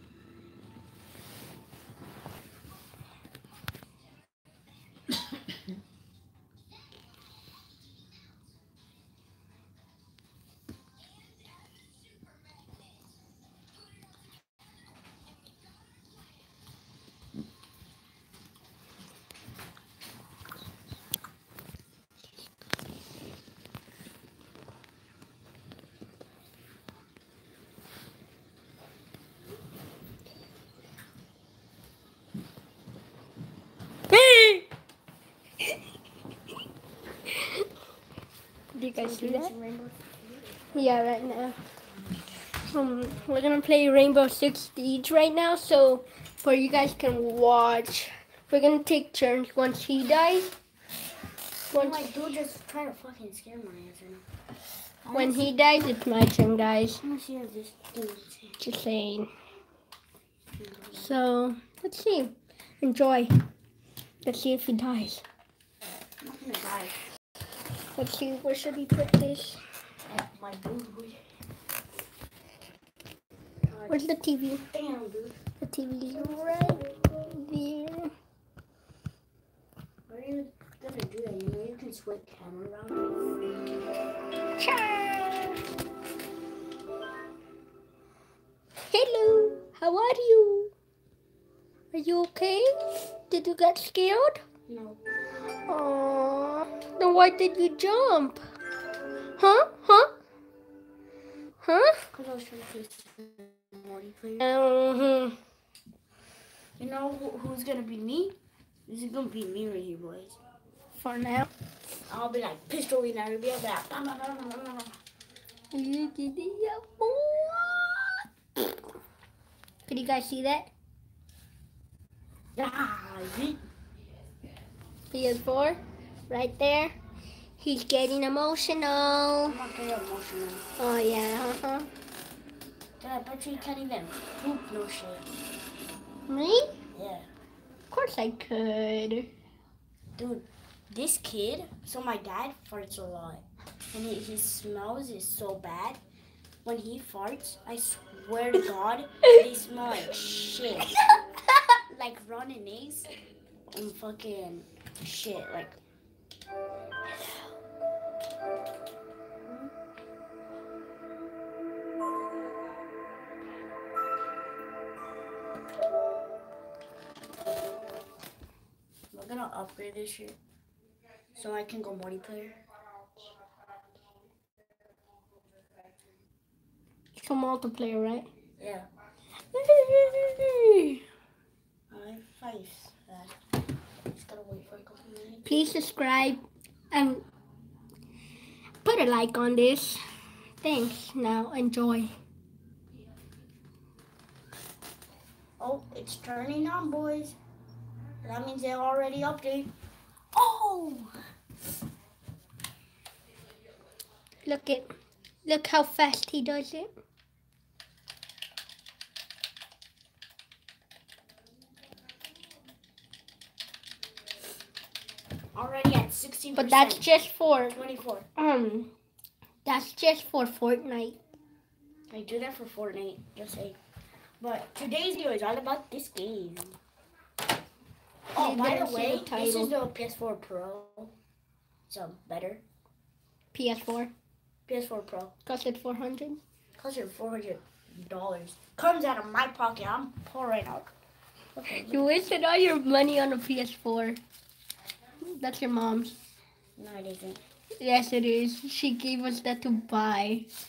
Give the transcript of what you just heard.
guys see that? Yeah, right now. Um, we're gonna play Rainbow Six Siege right now, so for you guys can watch. We're gonna take turns once he dies. Once my dude just trying to fucking scare my ass right when he dies, it's my turn, guys. I wanna see if this dude. Just saying. So let's see. Enjoy. Let's see if he dies. I'm not gonna die. Let's see. Where should we put this? My. Where's the TV? Damn, dude. The TV's right there. What are you gonna do that? You know you can switch camera around. Hello, how are you? Are you okay? Did you get scared? No. Aww. Then why did you jump? Huh? Huh? Huh? Because I was trying to multiplayer. Um, You know who, who's gonna be me? This is gonna be me right here, boys. for now. I'll be like pistoling everybody. I'll be like, bam, bam, bam, bam, bam, bam. Could you guys see that? Ah, yeet. PS4, right there. He's getting emotional. I'm not very emotional. Oh yeah, uh-huh. Dude, I bet you can't even poop no shit. Me? Yeah. Of course I could. Dude, this kid, so my dad farts a lot. And he, his smells is so bad. When he farts, I swear to God, they smell like shit. Like running eggs and fucking shit. Like, we're gonna upgrade this shit so I can go multiplayer. It's a multiplayer, right? Yeah. Alright, five. That. Just gotta wait for a couple minutes. Please subscribe and put a like on this. Thanks. Now enjoy. Oh, it's turning on, boys. That means they're already updated. Oh! Look it. Look how fast he does it. Already at 16%. But that's just for 24. um that's just for Fortnite. I do that for Fortnite, just say. But today's video is all about this game. Oh, You by the way, the this is the PS4 Pro. So better. PS4. PS4 Pro. Costed four hundred. Costs you $400. Comes out of my pocket. I'm right now. Okay. You wasted all your money on a PS4. That's your mom's. No, it isn't. Yes, it is. She gave us that to buy.